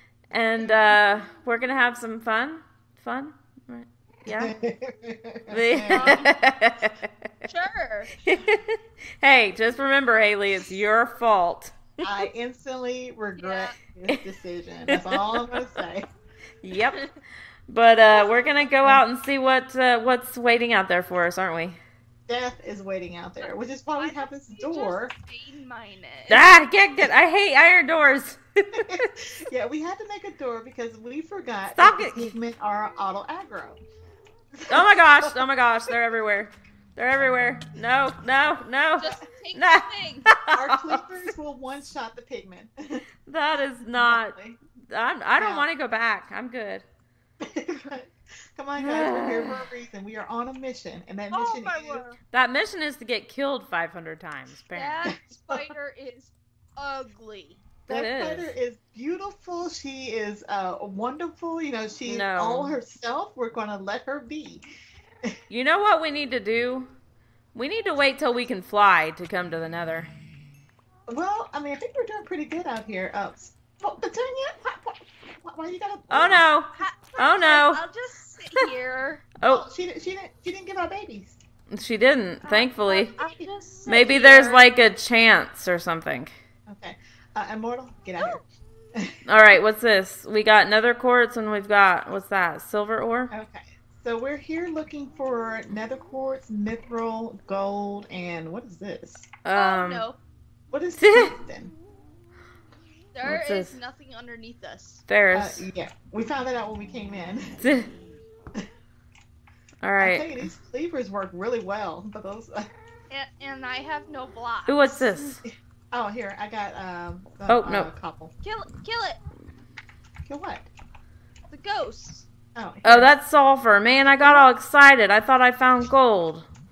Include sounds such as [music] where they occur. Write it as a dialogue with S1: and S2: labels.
S1: and uh, we're gonna have some fun. Fun, right? Yeah. [laughs] [laughs]
S2: Sure. [laughs]
S1: hey, just remember, Haley, it's your fault.
S3: I instantly regret this decision. That's all I'm gonna say.
S1: Yep. But uh, we're gonna go out and see what uh, what's waiting out there for us, aren't we?
S3: Death is waiting out there, which is why we have this door.
S2: Just main it.
S1: Ah, get get! I hate iron doors. [laughs] [laughs]
S3: yeah, we had to make a door because we forgot
S1: Stop it.
S3: the pigmen are auto aggro.
S1: Oh my gosh! [laughs] Oh my gosh! They're everywhere. They're everywhere. No, no, no.
S2: Just take
S1: No.
S2: the thing.
S3: Our cleavers will one shot the pigmen.
S1: That is not. I'm, I don't
S3: Yeah.
S1: want to go back. I'm good. [laughs]
S3: Come on, guys, we're here for a [sighs] reason. We are on a mission, and that
S2: Oh
S3: mission
S2: my
S3: is
S2: word.
S1: That mission is to get killed 500 times. Apparently.
S2: That spider is ugly.
S3: That
S1: It is.
S3: spider is beautiful. She is uh, wonderful. You know, she's
S1: No.
S3: all herself. We're going to let her be. [laughs]
S1: You know what we need to do? We need to wait till we can fly to come to the Nether.
S3: Well, I mean, I think we're doing pretty good out here. Uh, well, Petunia, why, why, why you gotta?
S1: Oh no!
S2: Ha-
S1: Oh, no.
S2: I'll just sit [laughs] here.
S1: Oh,
S3: she didn't. She didn't. She didn't give out babies.
S1: she didn't. Thankfully.
S2: I'll just sit
S1: Maybe there's like a chance or something.
S3: Okay. Uh, Immortal, get out here. [gasps]
S1: All right, what's this? We got Nether quartz and we've got what's that? Silver ore.
S3: Okay. So we're here looking for nether quartz, mithril, gold, and what is this?
S2: Oh
S1: Um,
S2: no,
S3: What is [laughs] tungsten?
S2: There
S1: What's
S2: is
S1: this?
S2: nothing underneath us.
S3: Uh,
S1: There's.
S3: yeah, we found that out when we came in. [laughs]
S1: All right.
S3: I
S1: right.
S3: tell you, these cleavers work really well, but those. [laughs]
S2: And, and I have no blocks.
S1: Ooh, what's this?
S3: Oh, here I got um. some,
S1: Oh,
S3: uh,
S1: no.
S3: couple.
S2: Kill it! Kill it!
S3: Kill what?
S2: The ghosts.
S3: Oh.
S1: Oh, that's sulfur. Man, I got all excited. I thought I found gold.